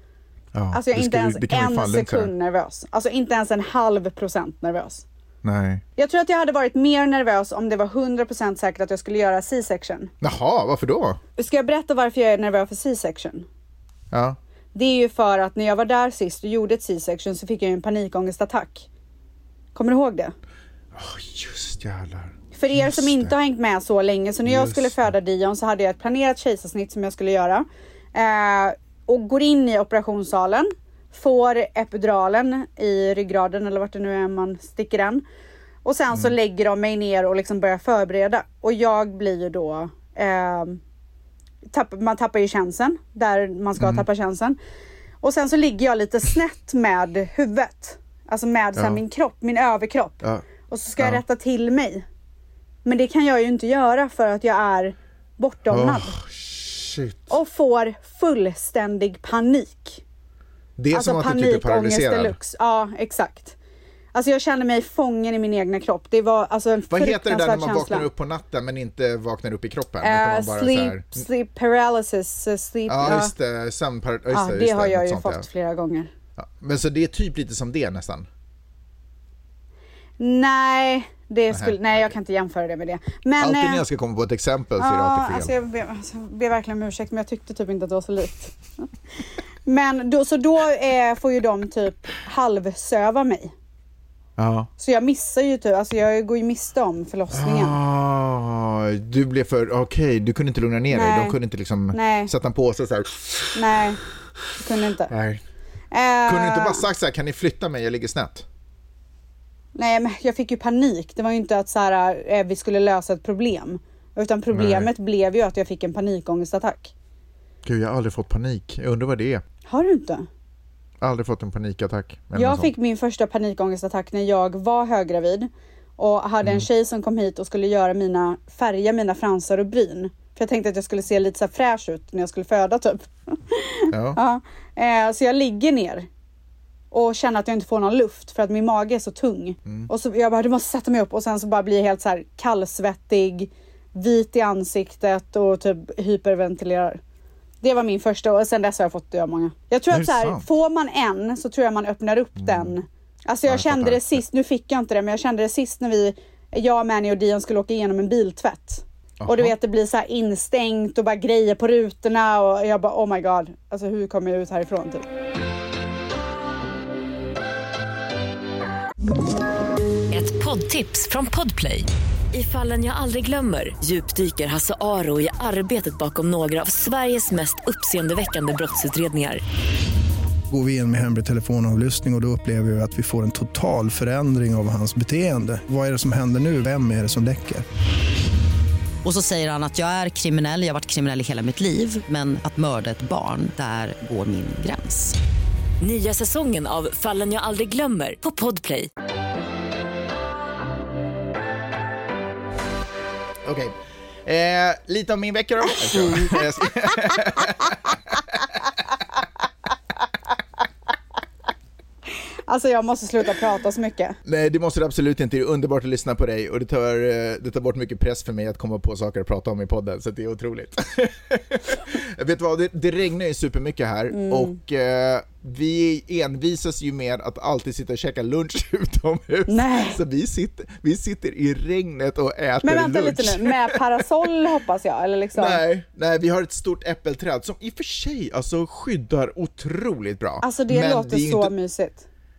Ja, Alltså jag det är inte ska- ens det kan ju en fan lugnt säga. sekund nervös. Alltså inte ens en halv procent nervös. Nej. Jag tror att jag hade varit mer nervös om det var 100% säkert att jag skulle göra C-section. Jaha, varför då? Ska jag berätta varför jag är nervös för C-section? Ja. Det är ju för att när jag var där sist och gjorde ett C-section så fick jag ju en panikångestattack. Kommer du ihåg det? Åh, Just jävlar. För er som inte har hängt med så länge, så när jag skulle föda Dion så hade jag ett planerat kejsarsnitt som jag skulle göra. Eh, och går in i operationssalen, får epiduralen i ryggraden eller vart det nu är man sticker den. Och sen Mm. så lägger de mig ner och liksom börjar förbereda. Och jag blir ju då... ehm, tapp, man tappar ju känseln där man ska Mm. tappa känseln. Och sen så ligger jag lite snett med huvudet. Alltså med så här, Ja. min kropp, min överkropp. Ja. Och så ska jag Ja. rätta till mig. Men det kan jag ju inte göra för att jag är bortdomnad. Åh, shit. Och får fullständig panik. Det Alltså, är som att du typ är paralyserad. deluxe. Ja, exakt. Alltså jag kände mig fången i min egna kropp. Det var alltså en Vad heter det där när fruktansvärd man känsla. vaknar upp på natten men inte vaknar upp i kroppen? utan Eh, man bara så här- Mm. sleep, sleep paralysis, eh, sleep... Ja, just det. Sömnpar... Ja, just Ja, det, det just har jag något ju sånt, fått ja. flera gånger. Ja. Men så det är typ lite som det nästan? Nej, det skulle, nej jag kan inte jämföra det med det. Men, Alltid eh, när jag ska komma på ett exempel så är det Ja, alltid fel. alltså jag ber, alltså, jag ber verkligen om ursäkt men jag tyckte typ inte att det var så likt. Men då, så då eh, får ju de typ halvsöva mig. Ja. Så jag missar ju typ, alltså jag går ju miste om förlossningen. Ah, du blev för, okej, du kunde inte lugna ner dig. Nej. De kunde inte liksom Nej. sätta en påse så här. Nej, jag kunde inte. Nej. Eh, Kunde du inte bara sagt så här, kan ni flytta mig, jag ligger snett? Nej men jag fick ju panik. Det var ju inte att så här, eh, vi skulle lösa ett problem. Utan problemet blev ju att jag fick en panikångestattack. Gud, jag har aldrig fått panik. Jag undrar vad det är. Har du inte? Aldrig fått en panikattack. eller något Jag sånt. fick min första panikångestattack när jag var höggravid och hade Mm. en tjej som kom hit och skulle göra mina, färga mina fransar och bryn. För jag tänkte att jag skulle se lite så här fräsch ut när jag skulle föda typ. Ja. Ja. Eh, så jag ligger ner och känner att jag inte får någon luft för att min mage är så tung. Mm. Och så jag bara, du måste sätta mig upp och sen så bara blir jag helt så här kallsvettig, vit i ansiktet och typ hyperventilerar. Det var min första och sen dess har jag fått det många. Jag tror Är att det så här, sant? Mm. får man en så tror jag man öppnar upp den. Alltså jag, jag kände fattar. det sist, nu fick jag inte det men jag kände det sist när vi, jag, Mani och Dion skulle åka igenom en biltvätt. Och du vet det blir så här instängt och bara grejer på rutorna och jag bara oh my god, alltså hur kommer jag ut härifrån typ? Ett poddtips från Podplay. I fallen jag aldrig glömmer djupdyker Hasse Aro i arbetet bakom några av Sveriges mest uppseendeväckande brottsutredningar. Går vi in med hemlig telefonavlyssning och, och då upplever vi att vi får en total förändring av hans beteende. Vad är det som händer nu? Vem är det som läcker? Och så säger han att jag är kriminell, jag har varit kriminell i hela mitt liv men att mörda ett barn, där går min gräns. Nya säsongen av Fallen jag aldrig glömmer på Podplay. Okej. Eh, lite om min vecka då. Mm. Eh, Jag ska- Ja Alltså jag måste sluta prata så mycket. Nej, det måste du absolut inte. Det är underbart att lyssna på dig och det tar, eh, det tar bort mycket press för mig att komma på saker att prata om i podden, så att det är otroligt. Vet du vad, det, det regnar ju supermycket här Mm. och eh, vi envisas ju med att alltid sitta och käka lunch utomhus. Nej. Så vi sitter, vi sitter i regnet och äter Men vänta lunch. lite nu, med parasoll hoppas jag, eller liksom. Nej, nej, vi har ett stort äppelträd som i och för sig alltså, skyddar otroligt bra. Alltså det Men låter är ju så inte, mysigt.